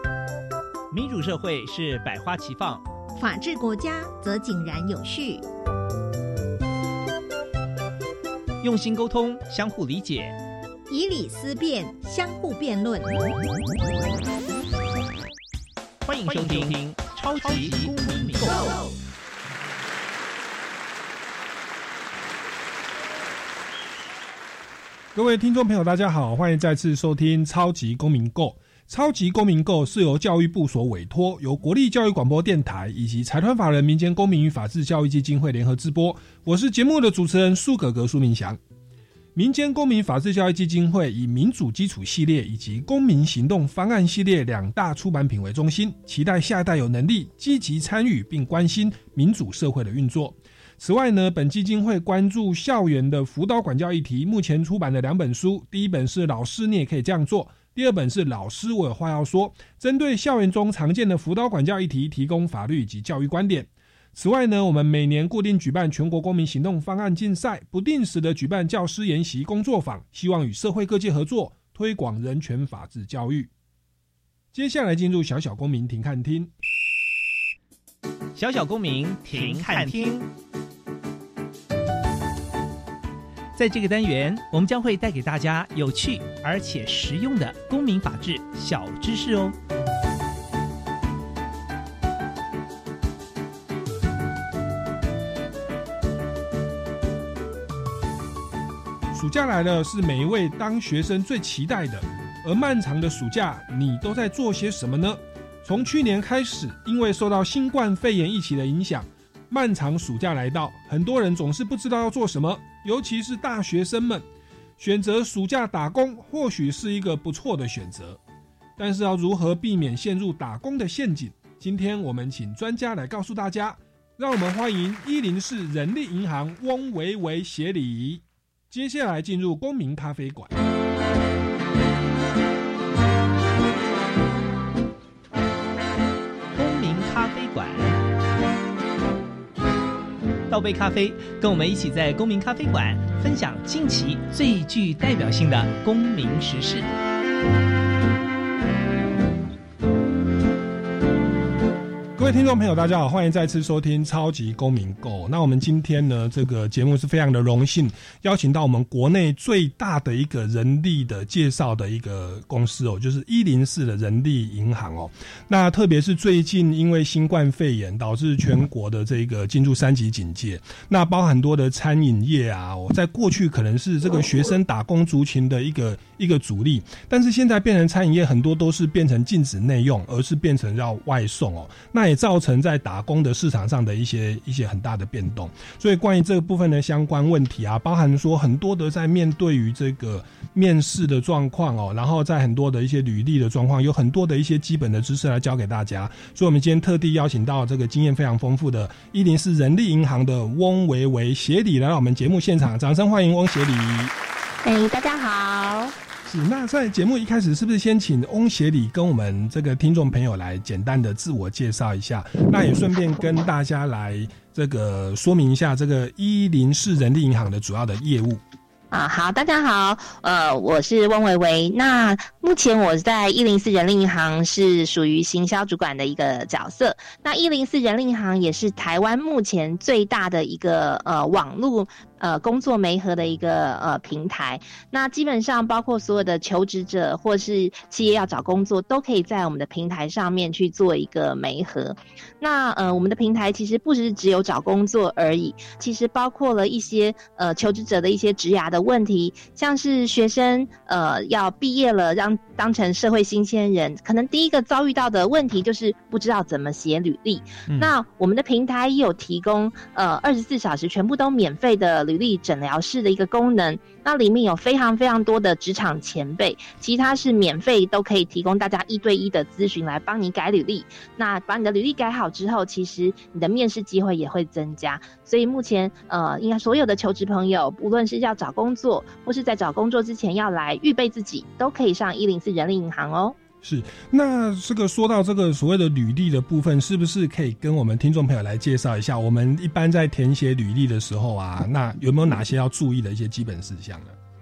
民主社会是百花齐放，法治国家则井然有序。用心沟通，相互理解，以理思辨，相互辩论。欢迎收听《超级公民 Go》。各位听众朋友，大家好，欢迎再次收听《超级公民购》。超级公民购是由教育部所委托，由国立教育广播电台以及财团法人民间公民与法治教育基金会联合直播。我是节目的主持人苏格格苏明祥。民间公民法治教育基金会以民主基础系列以及公民行动方案系列两大出版品为中心，期待下一代有能力积极参与并关心民主社会的运作。此外呢，本基金会关注校园的辅导管教议题，目前出版的两本书，第一本是《老师你也可以这样做》，第二本是《老师我有话要说》，针对校园中常见的辅导管教议题，提供法律以及教育观点。此外呢，我们每年固定举办全国公民行动方案竞赛，不定时的举办教师研习工作坊，希望与社会各界合作，推广人权法治教育。接下来进入小小公民庭看厅，小小公民停看听。在这个单元，我们将会带给大家有趣而且实用的公民法治小知识哦。暑假来了，是每一位当学生最期待的。而漫长的暑假，你都在做些什么呢？从去年开始，因为受到新冠肺炎疫情的影响，漫长暑假来到，很多人总是不知道要做什么。尤其是大学生们，选择暑假打工或许是一个不错的选择，但是要如何避免陷入打工的陷阱？今天我们请专家来告诉大家。让我们欢迎一零四人力银行翁维维协理。接下来进入公民咖啡馆。倒杯咖啡，跟我们一起在公民咖啡馆分享近期最具代表性的公民时事。各位听众朋友，大家好，欢迎再次收听《超级公民购》。那我们今天呢，这个节目是非常的荣幸，邀请到我们国内最大的一个人力的介绍的一个公司哦，就是一零四的人力银行哦。那特别是最近因为新冠肺炎导致全国的这个进入三级警戒，那包含多的餐饮业啊，我在过去可能是这个学生打工族群的一个一个主力，但是现在变成餐饮业很多都是变成禁止内用，而是变成要外送哦。那也造成在打工的市场上的一些一些很大的变动，所以关于这个部分的相关问题啊，包含说很多的在面对于这个面试的状况哦，然后在很多的一些履历的状况，有很多的一些基本的知识来教给大家。所以，我们今天特地邀请到这个经验非常丰富的一零四人力银行的翁维维协理来到我们节目现场，掌声欢迎翁协理。哎，大家好。那在节目一开始，是不是先请翁协理跟我们这个听众朋友来简单的自我介绍一下？那也顺便跟大家来这个说明一下这个一零四人力银行的主要的业务。啊，好，大家好，呃，我是翁维维。那目前我在一零四人力银行是属于行销主管的一个角色。那一零四人力银行也是台湾目前最大的一个呃网络。呃，工作媒合的一个呃平台，那基本上包括所有的求职者或是企业要找工作，都可以在我们的平台上面去做一个媒合。那呃，我们的平台其实不只是只有找工作而已，其实包括了一些呃求职者的一些职涯的问题，像是学生呃要毕业了，让当成社会新鲜人，可能第一个遭遇到的问题就是不知道怎么写履历。那我们的平台也有提供呃二十四小时全部都免费的。履历诊疗室的一个功能，那里面有非常非常多的职场前辈，其他是免费都可以提供大家一对一的咨询来帮你改履历。那把你的履历改好之后，其实你的面试机会也会增加。所以目前呃，应该所有的求职朋友，无论是要找工作，或是在找工作之前要来预备自己，都可以上一零四人力银行哦。是，那这个说到这个所谓的履历的部分，是不是可以跟我们听众朋友来介绍一下？我们一般在填写履历的时候啊，那有没有哪些要注意的一些基本事项呢？